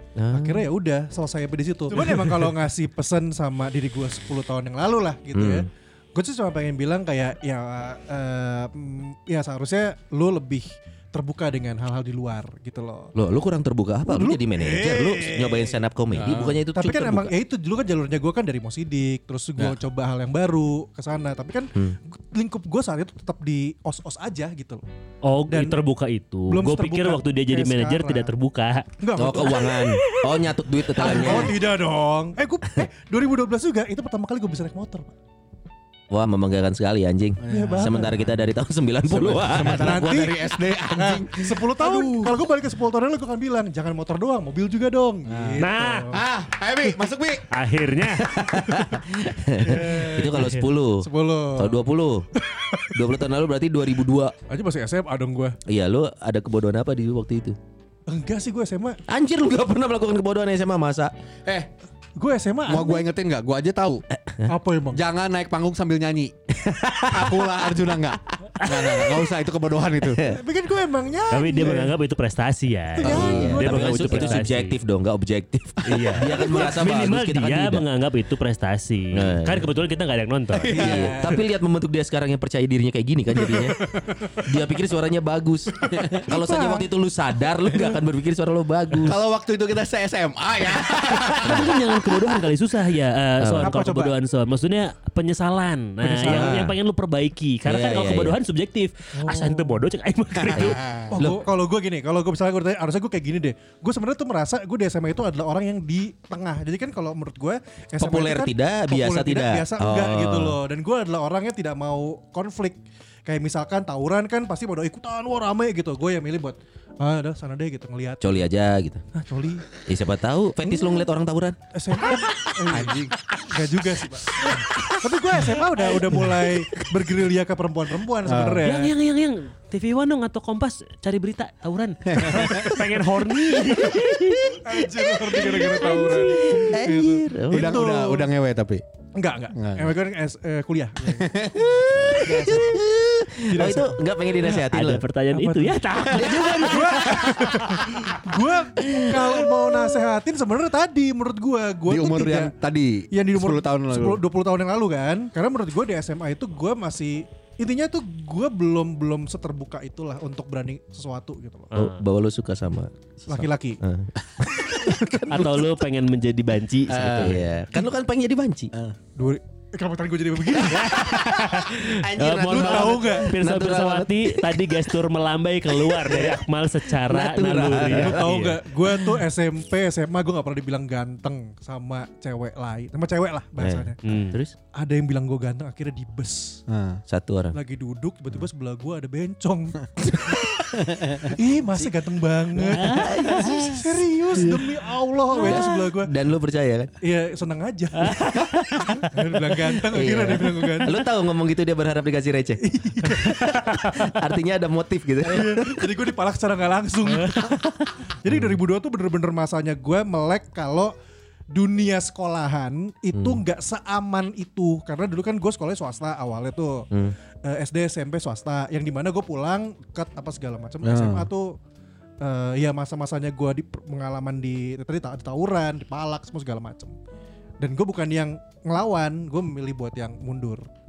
Ah. Akhirnya ya udah selesai sampai di situ. Cuman emang kalau ngasih pesan sama diri gue 10 tahun yang lalu lah gitu Hmm. ya. Gue sih cuma pengen bilang kayak ya eh, mm, ya seharusnya lu lebih terbuka dengan hal-hal di luar gitu loh. Loh, lu kurang terbuka apa? Lu jadi manajer, lu nyobain stand up comedy, bukannya itu Eh. tapi cukup kan terbuka. Ya. emang ya itu dulu kan jalurnya gue kan dari Mosidik terus gue coba hal yang baru ke sana tapi kan Hmm. lingkup gue saat itu tetap di os os aja gitu loh Oh, Dan terbuka itu. belum Gue pikir terbuka waktu dia jadi kayak manajer sekarang. tidak terbuka. enggak Oh, keuangan. Oh, nyatut duit oh tetangganya. tidak dong eh gue eh 2012 juga itu pertama kali gue bisa naik motor Pak. Wah, membanggakan sekali anjing. Iya, banget. Sementara kita dari tahun 90-an. Sementara gua Nanti- dari SD anjing. Sepuluh 10 tahun kalau gue balik ke 10 tahun lalu gue akan bilang jangan motor doang mobil juga dong gitu. Nah, Ah, ayo Bi, masuk Bi. akhirnya itu Iya. kalau 10. 10 Kalau 20. 20 tahun lalu berarti 2002. aja masih SMA dong gue Iya, lu ada kebodohan apa di waktu itu? enggak sih gue SMA Anjir lu gak pernah melakukan kebodohan SMA masa? Eh, gue SMA aneh. mau gue ingetin nggak? Gue aja tahu. apa emang Jangan naik panggung sambil nyanyi. Aku lah Arjuna nggak. Nggak, nggak, nggak. Nggak usah itu kebodohan itu. tapi kan gue emangnya tapi dia menganggap itu prestasi ya. Iya, Iya, gua Dia tapi kan menganggap itu, itu itu prestasi. subjektif dong, gak objektif. Iya. Dia kan merasa Minimal bagus, kita kan dia tidak. menganggap itu prestasi. Nah, Kan kebetulan kita nggak ada yang nonton. Iya. Tapi lihat membentuk dia sekarang yang percaya dirinya kayak gini kan jadinya. Dia pikir suaranya bagus. Kalau saja waktu itu lu sadar, lu gak akan berpikir suara lu bagus. Kalau waktu itu kita se SMA ya. Tapi kan jangan kebodohan kali susah ya eh, soal Apa kalau coba? kebodohan soal maksudnya penyesalan. Nah, Penyesalan. Yang, yang pengen lu perbaiki karena Iya, kan kalau iya, Oh. kebodohan subjektif. Asal itu bodoh cek aing mah itu. Oh, gua- kalau gue gini, kalau gue misalnya gue tanya, harusnya gue kayak gini deh. Gue sebenarnya tuh merasa gue di SMA itu adalah orang yang di tengah. Jadi kan kalau menurut gue SMA itu kan Populer tidak, biasa tidak. biasa enggak Oh. gitu loh. Dan gue adalah orangnya tidak mau konflik. Kayak misalkan tawuran kan pasti pada ikutan, wah rame gitu. Gue yang milih buat ah udah sana deh gitu ngelihat. Coli aja gitu. Nah, coli Ya siapa tahu fetish lu ngeliat orang tawuran. SMA anjing. Enggak juga sih, Pak. Tapi gue SMA udah udah mulai bergerilya ke Ah. perempuan-perempuan sebenarnya. Yang yang yang yang TV One dong atau Kompas cari berita tawuran. Pengen horny. Anjir, ngerti gara-gara tawuran. Anjir. Gitu. Udah Itu. udah udah ngewe tapi. Enggak, enggak. Enggak. Emang gue kan S- eh, kuliah. Oh itu gak pengen dinasehatin lu. ada pertanyaan itu ya. Tahu. gue kalau mau nasehatin sebenarnya tadi menurut gue gue Di tuh umur tidak yang tadi. yang di umur 10 tahun lalu. 10 20 tahun yang lalu kan karena menurut gue di SMA itu gue masih intinya tuh gue belum belum seterbuka itulah untuk berani sesuatu gitu loh Ah. Oh, bahwa lu suka sama laki-laki Eh. atau lu pengen menjadi banci gitu. Iya. Kan lu kan pengen jadi banci. Ah. dua eh, kenapa tadi gue jadi begini Eh, Anjir, mohon Iya, lu maaf, tahu nggak? Pirsa Natural Pirsawati tadi gestur melambai keluar dari Akmal secara Natural. naluri. lu tahu Iya. nggak gue tuh SMP SMA gue nggak pernah dibilang ganteng sama cewek lain sama cewek lah Eh. bahasanya Hmm. Terus ada yang bilang gue ganteng akhirnya di bus Ah. satu orang. lagi duduk tiba-tiba sebelah gua ada bencong ih masa ganteng banget serius demi Allah bencong sebelah gua Dan lu percaya kan? Iya seneng aja Dia bilang ganteng akhirnya dia bilang gua ganteng Lu tahu ngomong gitu dia berharap dikasih receh. Iya. Artinya ada motif gitu. Jadi gue dipalak secara gak langsung Jadi 2002 tuh bener-bener masanya gue melek kalau dunia sekolahan itu nggak seaman itu karena dulu kan gue sekolahnya swasta awalnya tuh Eh, SD SMP swasta yang dimana gue pulang ket apa segala macam SMA tuh eh, ya masa-masanya gue di pengalaman di tadi ta- di tawuran di palak semua segala macam dan gue bukan yang ngelawan gue memilih buat yang mundur